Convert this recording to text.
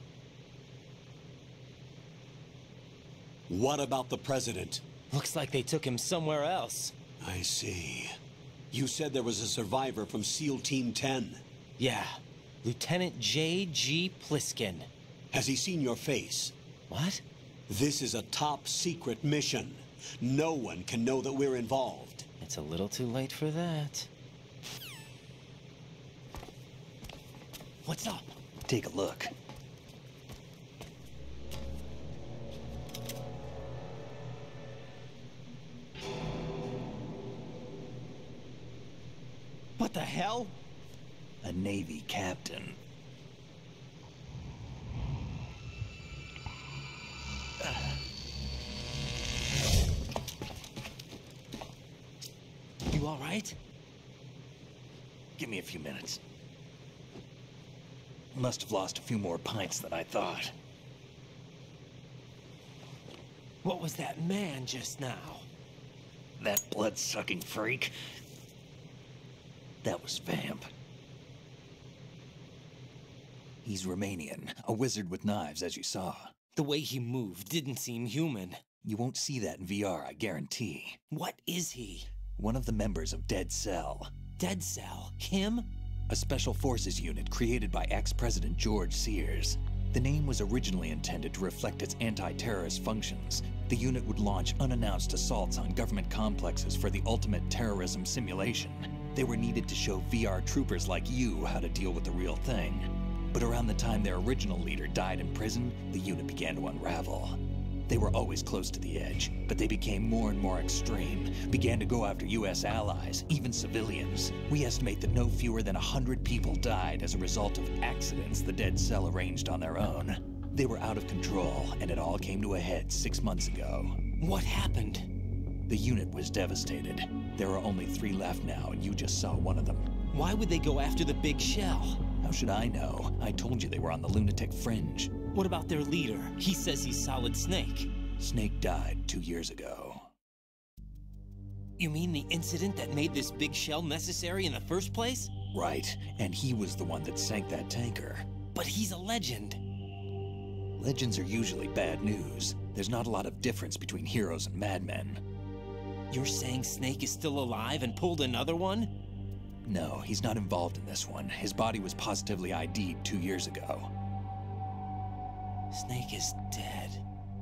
What about the president? Looks like they took him somewhere else. I see. You said there was a survivor from SEAL Team 10. Yeah. Lieutenant J.G. Pliskin. Has he seen your face? What? This is a top secret mission. No one can know that we're involved. It's a little too late for that. What's up? Take a look. What the hell? A Navy captain. Uh. You all right? Give me a few minutes. Must have lost a few more pints than I thought. What was that man just now? That blood-sucking freak? That was Vamp. He's Romanian, a wizard with knives, as you saw. The way he moved didn't seem human. You won't see that in VR, I guarantee. What is he? One of the members of Dead Cell. Dead Cell? Him? A special forces unit created by ex-president George Sears. The name was originally intended to reflect its anti-terrorist functions. The unit would launch unannounced assaults on government complexes for the ultimate terrorism simulation. They were needed to show VR troopers like you how to deal with the real thing. But around the time their original leader died in prison, the unit began to unravel. They were always close to the edge, but they became more and more extreme, began to go after US allies, even civilians. We estimate that no fewer than a hundred people died as a result of accidents the Dead Cell arranged on their own. They were out of control, and it all came to a head six months ago. What happened? The unit was devastated. There are only three left now, and you just saw one of them. Why would they go after the big shell? How should I know? I told you they were on the lunatic fringe. What about their leader? He says he's Solid Snake. Snake died two years ago. You mean the incident that made this big shell necessary in the first place? Right, and he was the one that sank that tanker. But he's a legend. Legends are usually bad news. There's not a lot of difference between heroes and madmen. You're saying Snake is still alive and pulled another one? No, he's not involved in this one. His body was positively ID'd two years ago. Snake is dead.